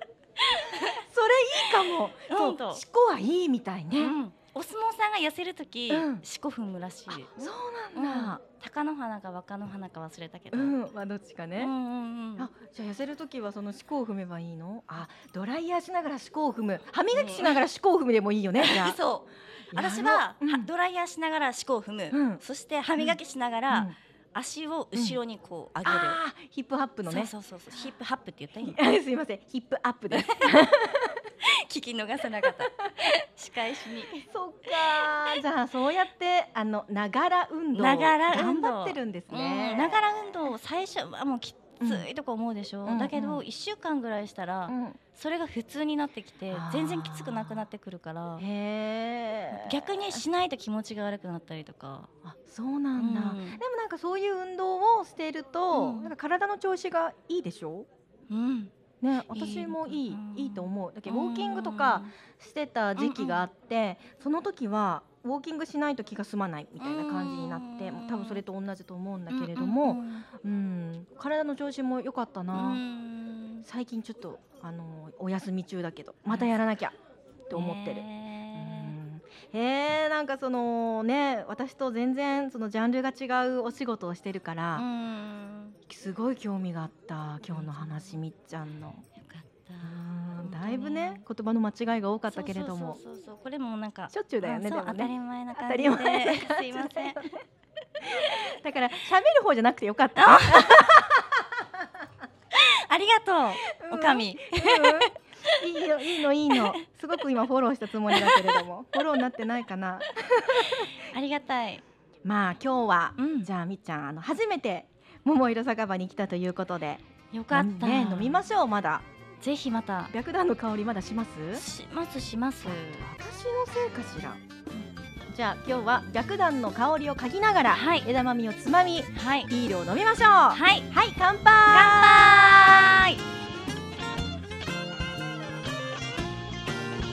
それいいかもほんそうと思考はいいみたいね、うんお相撲さんが痩せるとき、うん四股踏むらしいあ。そうなんだ高野花か若野花か忘れたけうど。うんん、まあどっちかうね、んうんあ、じゃあ痩せる時はその思考を踏めばいいのあドライヤーしながら思考を踏む歯磨きしながら思考を踏むでもいいよね、じゃあそう私は、はドライヤーしながら四股を踏む、うんそして歯磨きしながら、うん足を後ろにこう上げる、あーヒップアップのねそうそうそうそうヒップハップって言った今 すいませんヒップアッ プです聞き逃さな かった仕返しにそっかーじゃあそうやってあのながら運動ながら運動頑張ってるんですねうんながら運動を最初はもうきついとか思うでしょ、うんだけうんうどん一週間ぐらいしたら、うんそれが普通になってきてあー全然きつくなくなってくるからへー逆にしないと気持ちが悪くなったりとかあそうなんだ、うんでもなんかそういう運動をしていると、うんなんか体の調子がいいでしょうんね私もいいいいいいのかなと思うだけどウォーキングとかしてた時期があって、その時はウォーキングしないと気が済まないみたいな感じになって、うん多分それと同じと思うんだうんけれども、うんうんうん、体の調子も良かったうな、ん最近ちょっとあのお休み中だけどまたやらなきゃって思ってる。ねうんへえなんかそのね私と全然そのジャンルが違うお仕事をしてるかえうら、んすごい興味があった今日の話みっちゃんの。よかったう本ん当にだいぶね言葉の間違いが多かったけれどもそうそうそうそうこれもなんかしょっちゅうだよあねそうでもね当たり前な当感たじりで前な感すじいませんだよねだから喋る方じゃなくてよかった ねありがとうおか、みうん うんいいよいいのいいのすごく今フォローしたつもりだけれどもフォローになってないかなありがたいまあ今日は、うんじゃあみっちゃんあの初めて桃色酒場に来たということでよかったね飲みましょうまだぜひまた白檀の香りまだしますしますします私のせいかしらじゃあ今日は白檀の香りを嗅ぎながら、はい枝豆をつまみはいビールを飲みましょうはい、はい乾杯乾杯